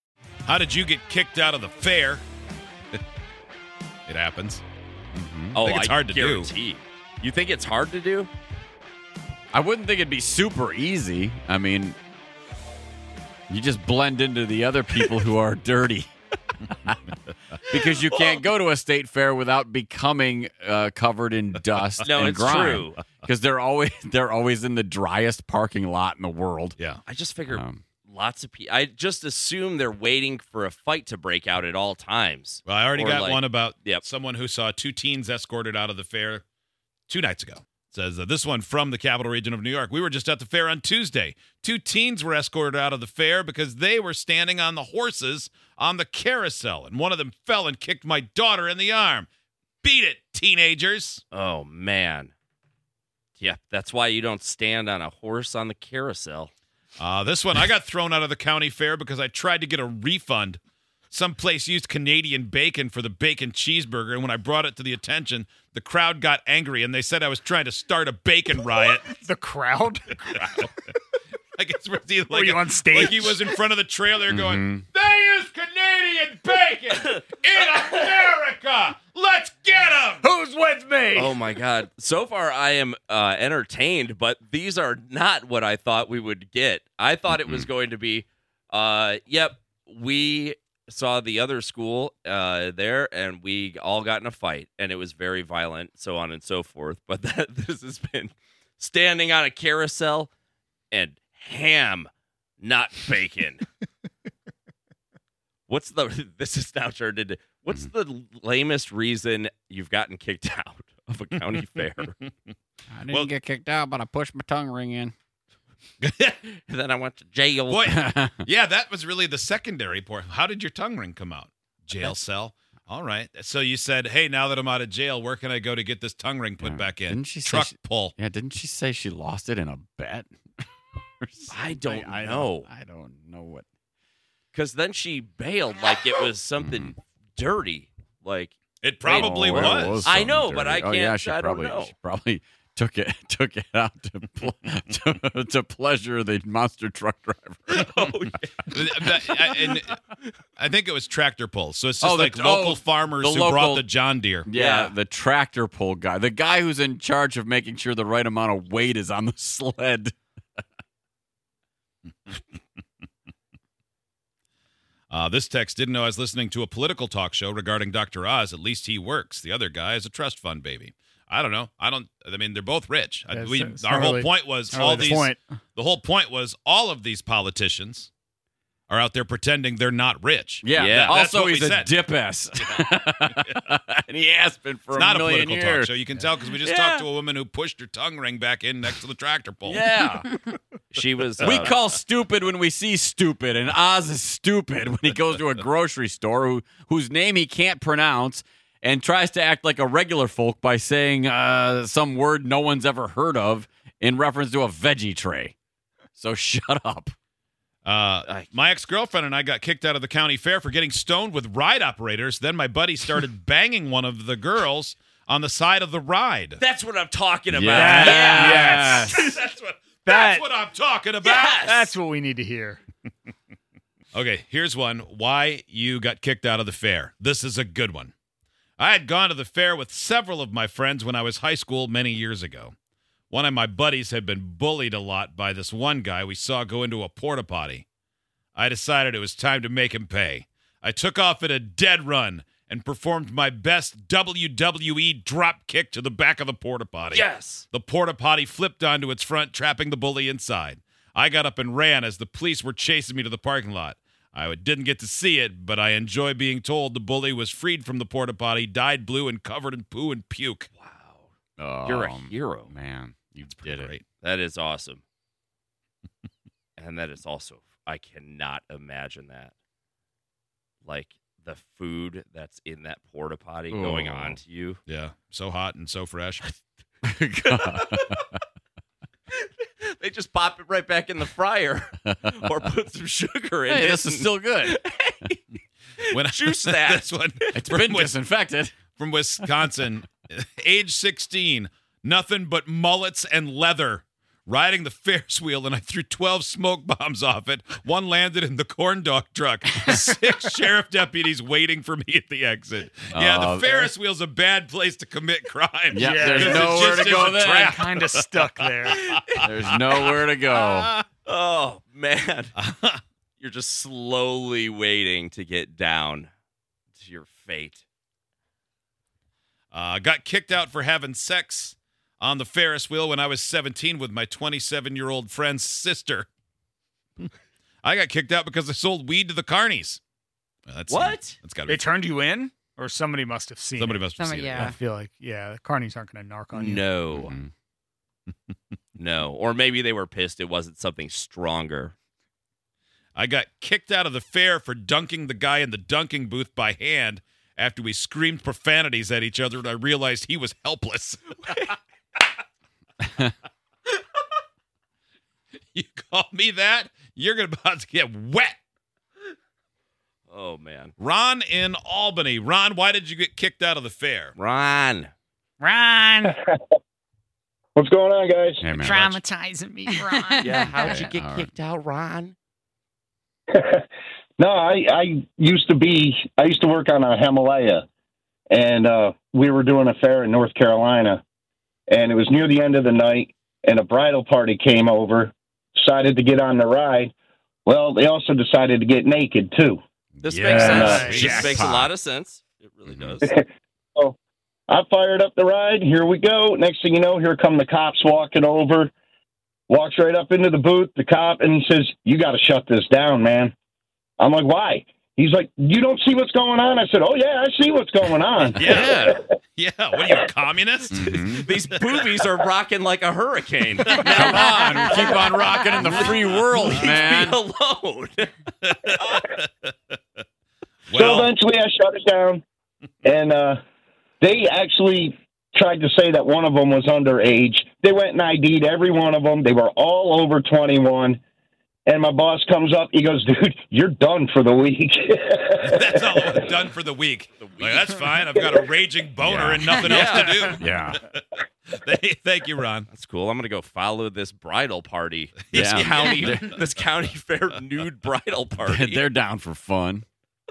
How did you get kicked out of the fair? it happens. Oh, think it's hard to do. guarantee. You think it's hard to do? I wouldn't think it'd be super easy. I mean, you just blend into the other people who are dirty. because you can't go to a state fair without becoming uh, covered in dust No, and it's true. Because they're always they're always in the driest parking lot in the world. Yeah. I just figure Um. lots of people. I just assume they're waiting for a fight to break out at all times. Well, I already Or got like- one about Yep. someone who saw two teens escorted out of the fair two nights ago. It says uh, this one from the capital region of New York. We were just at the fair on Tuesday. Two teens were escorted out of the fair because they were standing on the horses on the carousel, and one of them fell and kicked my daughter in the arm. Beat it, teenagers! Oh man. Yeah, that's why you don't stand on a horse on the carousel. Uh, this one, I got thrown out of the county fair because I tried to get a refund. Someplace used Canadian bacon for the bacon cheeseburger, and when I brought it to the attention, the crowd got angry and they said I was trying to start a bacon riot. The crowd? I guess we're seeing Were like, you a- on stage? Mm-hmm. like he was in front of the trailer going, They use Canadian bacon in America. Let's get them. Who's with me? Oh my god. So far I am uh entertained, but these are not what I thought we would get. I thought it was going to be uh yep, we saw the other school uh there and we all got in a fight and it was very violent, so on and so forth. But that this has been standing on a carousel and ham, not bacon. What's the this is now turned into what's the lamest reason you've gotten kicked out of a county fair? I didn't Well- get kicked out, but I pushed my tongue ring in. And then I went to jail. Boy, yeah, that was really the secondary part. How did your tongue ring come out? Jail cell. All right. So you said, "Hey, now that I'm out of jail, where can I go to get this tongue ring put Yeah. back in?" Didn't she say Truck she- pull. yeah, didn't she say she lost it in a bet? Or I don't something? I know. I don't know what. Because then she bailed like it was something dirty. Like It probably Oh, it was. I something know, but I Oh, yeah, can't- she I don't probably know. she probably took it took it out to, pl- to to pleasure the monster truck driver. oh, That- I- and I think it was tractor pulls. So it's just Oh, the- like local oh, farmers the who brought local- the John Deere. Yeah. the tractor pull guy, the guy who's in charge of making sure the right amount of weight is on the sled. Uh, this text didn't know I was listening to a political talk show regarding Dr. Oz. At least he works. The other guy is a trust fund baby. I don't know. I don't. I mean, they're both rich. I- That's- we, that's our not whole really- point was not all really the these. point. The whole point was all of these politicians are out there pretending they're not rich. Yeah, Yeah. That's also what we he's a said. dip ass, and he has been for It's a not a million political talk years. show. You can tell because we just Yeah. talked to a woman who pushed her tongue ring back in next to the tractor pole. Yeah, she was. Uh, we call stupid when we see stupid, and Oz is stupid when he goes to a grocery store who, whose name he can't pronounce and tries to act like a regular folk by saying uh, some word no one's ever heard of in reference to a veggie tray. So shut up. Uh, my ex girlfriend and I got kicked out of the county fair for getting stoned with ride operators. Then my buddy started banging one of the girls on the side of the ride. That's what I'm talking about. Yes. that's what That- that's what I'm talking about. Yes. That's what we need to hear. Okay, here's one why you got kicked out of the fair. This is a good one. I had gone to the fair with several of my friends when I was high school many years ago. One of my buddies had been bullied a lot by this one guy we saw go into a porta potty. I decided it was time to make him pay. I took off at a dead run and performed my best WWE drop kick to the back of the porta potty. Yes. The porta potty flipped onto its front, trapping the bully inside. I got up and ran as the police were chasing me to the parking lot. I didn't get to see it, but I enjoy being told the bully was freed from the porta potty, dyed blue, and covered in poo and puke. Wow. Oh, You're a hero. Man, you did it. Great. That is awesome. and that is also. I cannot imagine that. like the food that's in that porta potty going Ooh. on to you. Yeah, so hot and so fresh. They just pop it right back in the fryer or put some sugar in hey, it. this is and- still good. When I- Juice that. this one It's from been Wis- disinfected. from Wisconsin, age 16, nothing but mullets and leather, riding the Ferris wheel, and I threw 12 smoke bombs off it. One landed in the corn dog truck. Six sheriff deputies waiting for me at the exit. Yeah, Oh, the Ferris wheel's a bad place to commit crime. Yeah, Yeah, there's it's nowhere just- to go it's a then. kind of stuck there. There's nowhere to go. Oh man. You're just slowly waiting to get down to your fate. Uh, got kicked out for having sex on the Ferris wheel when I was 17 with my 27 year old friend's sister. I got kicked out because I sold weed to the carnies. Well, that's What? That's got to They be. turned you in, or somebody must have seen. Somebody it. must have Somebody- seen yeah. I feel like yeah, the carnies aren't going to narc on you. No. Mhm. Mm-hmm. No. Or maybe they were pissed it wasn't something stronger. it. I got kicked out of the fair for dunking the guy in the dunking booth by hand after we screamed profanities at each other and I realized he was helpless. you call me that? You're gonna about to get wet. Oh man. Ron in Albany. Ron, why did you get kicked out of the fair? Ron. Ron, What's going on, guys? Hey, man. traumatizing me, Ron. Yeah, how did you get Alright. kicked out, Ron? no, I I used to be I used to work on a Himalaya, and uh, we were doing a fair in North Carolina, and it was near the end of the night, and a bridal party came over, decided to get on the ride. Well, they also decided to get naked too. This Yes. Mm-hmm. makes sense. Jackpot. This makes a lot of sense. It really Mhm. does. I fired up the ride. Here we go. Next thing you know, here come the cops walking over. Walks right up into the booth, the cop, and he says, You got to shut this down, man. I'm like, Why? He's like, You don't see what's going on? I said, Oh, yeah, I see what's going on. Yeah. yeah. What are you, a communist? Mhm. These boobies are rocking like a hurricane. Come on, we keep on rocking in the free world, man. Leave me alone. so Well, eventually I shut it down. And uh, they actually tried to say that one of them was underage. They went and ID'd every one of them. They were all over 21. And my boss comes up. He goes, Dude, you're done for the week. that's all I'm done for the week. Like, that's fine. I've got a raging boner Yeah. and nothing else to Yeah. do. Thank- Thank you, Ron. That's cool. I'm gonna go follow this bridal party. This Yeah. county, this county fair nude bridal party. They're down for fun.